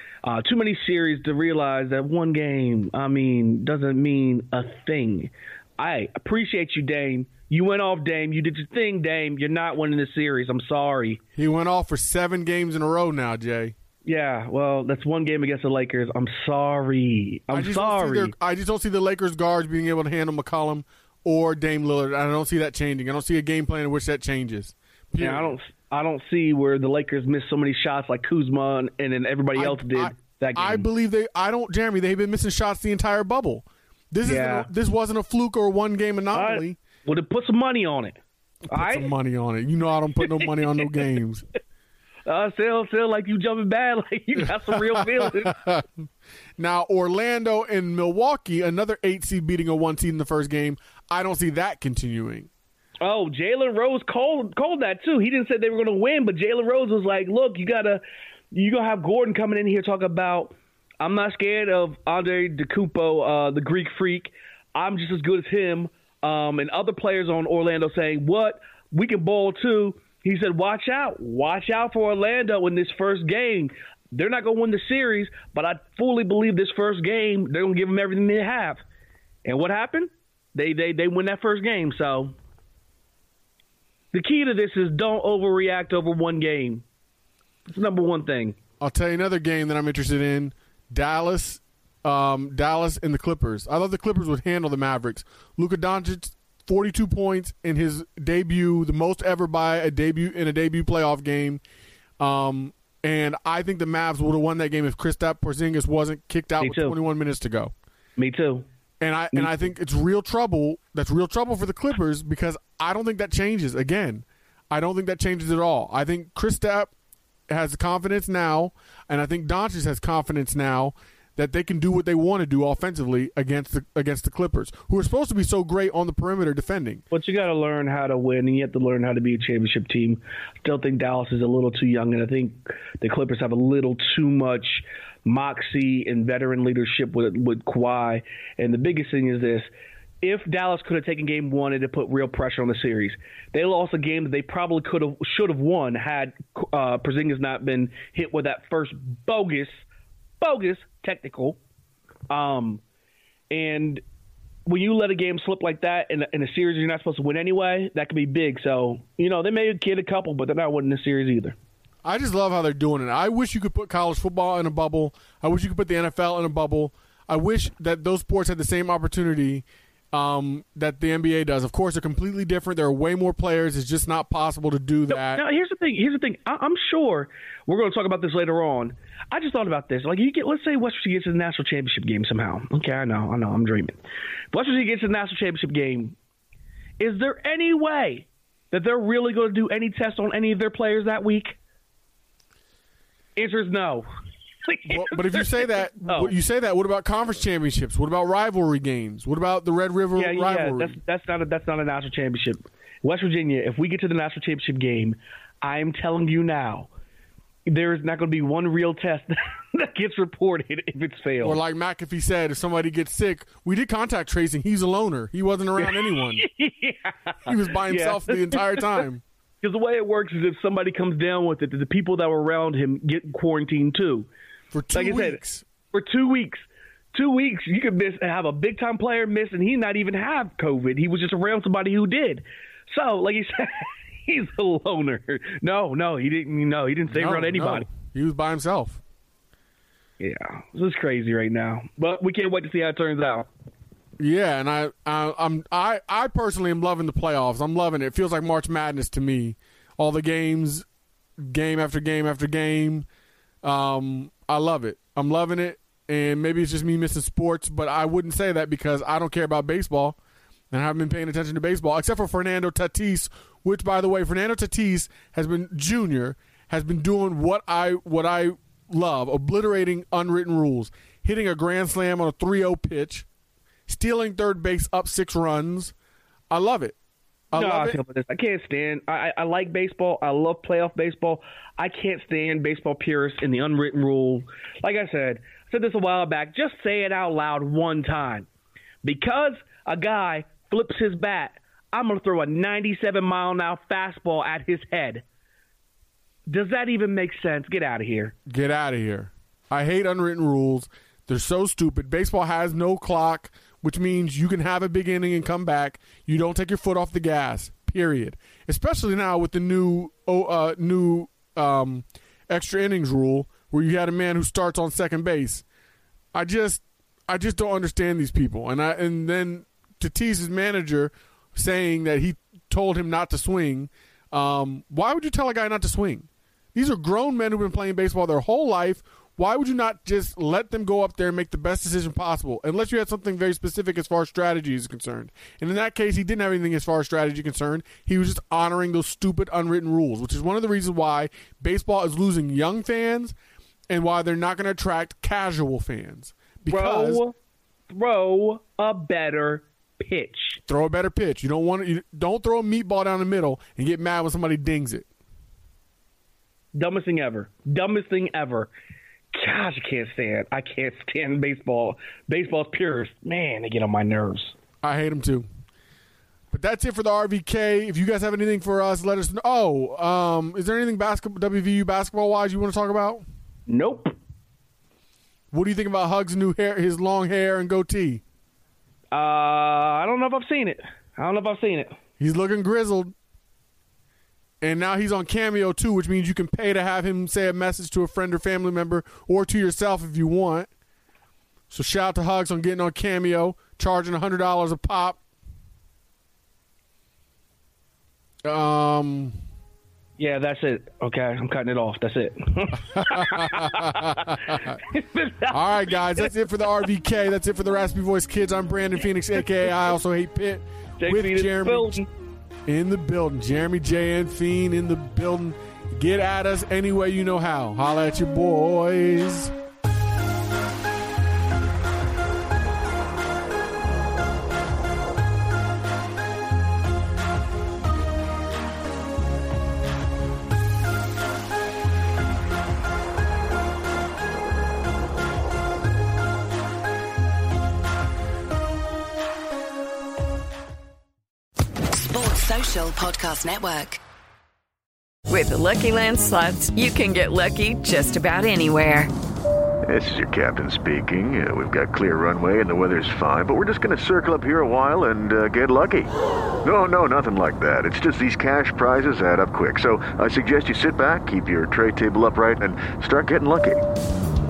uh, too many series to realize that one game, I mean, doesn't mean a thing. I appreciate you, Dame. You went off, Dame. You did your thing, Dame. You're not winning the series. I'm sorry. He went off for seven games in a row now, Jay. Yeah, well, that's one game against the Lakers. I'm sorry. I I'm see sorry. their, I just don't see the Lakers guards being able to handle McCollum or Dame Lillard. I don't see that changing. I don't see a game plan in which that changes. Yeah, I don't. I don't see where the Lakers missed so many shots like Kuzma and, and then everybody I- else did I, that game. I believe they. I don't, Jeremy. They've been missing shots the entire bubble. This Yeah. is this wasn't a fluke or a one game anomaly. Well, to put some money on it. All Put right. some money on it. You know I don't put no money on no games. uh, still, still like you jumping bad, like you got some real feelings. now Orlando and Milwaukee, another eight seed beating a one seed in the first game. I don't see that continuing. Oh, Jalen Rose called called that too. He didn't say they were going to win, but Jalen Rose was like, "Look, you gotta, you gonna have Gordon coming in here talk about. I'm not scared of Antetokounmpo, uh, the Greek freak. I'm just as good as him." Um, and other players on Orlando saying, "What? We can ball too." He said, "Watch out, watch out for Orlando in this first game. They're not going to win the series, but I fully believe this first game they're going to give them everything they have." And what happened? They they they win that first game. So the key to this is don't overreact over one game. It's number one thing. I'll tell you another game that I'm interested in: Dallas, um, Dallas and the Clippers. I thought the Clippers would handle the Mavericks. Luka Doncic, 42 points in his debut, the most ever by a debut in a debut playoff game. Um, and I think the Mavs would have won that game if Kristaps Porzingis wasn't kicked out Me with too. 21 minutes to go. Me too. And I and I think it's real trouble. That's real trouble for the Clippers because I don't think that changes. Again, I don't think that changes at all. I think Kristaps has confidence now, and I think Doncic has confidence now that they can do what they want to do offensively against the against the Clippers, who are supposed to be so great on the perimeter defending. But you got to learn how to win, and you have to learn how to be a championship team. I still think Dallas is a little too young, and I think the Clippers have a little too much moxie and veteran leadership with with Kawhi. And the biggest thing is this: if Dallas could have taken Game One and to put real pressure on the series, they lost a game that they probably could have should have won had uh, not been hit with that first bogus, bogus technical. Um, and when you let a game slip like that in a, in a series you're not supposed to win anyway, that could be big. So you know they may have kid a couple, but they're not winning the series either. I just love how they're doing it. I wish you could put college football in a bubble. I wish you could put the NFL in a bubble. I wish that those sports had the same opportunity um, that the NBA does. Of course, they're completely different. There are way more players. It's just not possible to do that. Now here's the thing. Here's the thing. I, I'm sure we're going to talk about this later on. I just thought about this. Like you get, let's say West Virginia gets to the national championship game somehow. Okay, I know, I know, I'm dreaming. West Virginia gets to the national championship game. Is there any way that they're really going to do any tests on any of their players that week? Answer is no. Well, but if you say that, oh. what you say that. What about conference championships? What about rivalry games? What about the Red River yeah, yeah, that's that's not a that's not a national championship. West Virginia, if we get to the national championship game, I am telling you now, there is not going to be one real test that gets reported if it's failed. or like McAfee said, if somebody gets sick, we did contact tracing. He's a loner. He wasn't around anyone. He was by Yeah. himself the entire time. Because the way it works is if somebody comes down with it, the people that were around him get quarantined too. For two Like I said, weeks. For two weeks. Two weeks, you could miss and have a big time player miss, and he not even have COVID. He was just around somebody who did. So, like you said, he's a loner. No, no, he didn't. No, he didn't stay No, around no. anybody. He was by himself. Yeah, this is crazy right now, but we can't wait to see how it turns out. Yeah, and I, I, I'm, I, I personally am loving the playoffs. I'm loving it. It feels like March Madness to me. All the games, game after game after game. Um, I love it. I'm loving it. And maybe it's just me missing sports, but I wouldn't say that because I don't care about baseball, and I haven't been paying attention to baseball except for Fernando Tatis, which, by the way, Fernando Tatis has been Junior has been doing what I what I love, obliterating unwritten rules, hitting a grand slam on a 3-0 pitch stealing third base up six runs. I love it. I no, I feel about this. I can't stand. I, I I like baseball. I love playoff baseball. I can't stand baseball purists and the unwritten rule. Like I said, I said this a while back. Just say it out loud one time. Because a guy flips his bat, I'm gonna throw a 97 mile an hour fastball at his head. Does that even make sense? Get out of here. Get out of here. I hate unwritten rules. They're so stupid. Baseball has no clock, which means you can have a big inning and come back. You don't take your foot off the gas. Period. Especially now with the new oh, uh, new um, extra innings rule, where you had a man who starts on second base. I just I just don't understand these people. And I and then Tatis's manager saying that he told him not to swing. Um, why would you tell a guy not to swing? These are grown men who've been playing baseball their whole life, why would you not just let them go up there and make the best decision possible, unless you had something very specific as far as strategy is concerned? And in that case, he didn't have anything as far as strategy concerned. He was just honoring those stupid unwritten rules, which is one of the reasons why baseball is losing young fans and why they're not going to attract casual fans. Because Throw, throw a better pitch. throw a better pitch. You don't want to, you don't throw a meatball down the middle and get mad when somebody dings it. Dumbest thing ever. Dumbest thing ever. Gosh, I can't stand. I can't stand baseball. Baseball's purist. Man, they get on my nerves. I hate them too. But that's it for the RVK. If you guys have anything for us, let us know. Oh, um, is there anything basketball WVU basketball wise you want to talk about? Nope. What do you think about Hugs' new hair, his long hair and goatee? Uh, I don't know if I've seen it. I don't know if I've seen it. He's looking grizzled. And now he's on Cameo too, which means you can pay to have him say a message to a friend or family member or to yourself if you want. So shout out to Hugs on getting on Cameo, charging hundred dollars a pop. Um Yeah, that's it. Okay, I'm cutting it off. That's it. All right, guys, that's it for the RVK. That's it for the Raspy Voice Kids. I'm Brandon Phoenix, aka I also hate Pitt, Jake with Jeremy. In the building. Jeremy J and Fiend in the building. Get at us any way you know how. Holla at your boys. Podcast Network. With the Lucky Land slots, you can get lucky just about anywhere. This is your captain speaking. Uh, we've got clear runway and the weather's fine, but we're just going to circle up here a while and uh, get lucky. No, no, nothing like that. It's just these cash prizes add up quick. So I suggest you sit back, keep your tray table upright, and start getting lucky.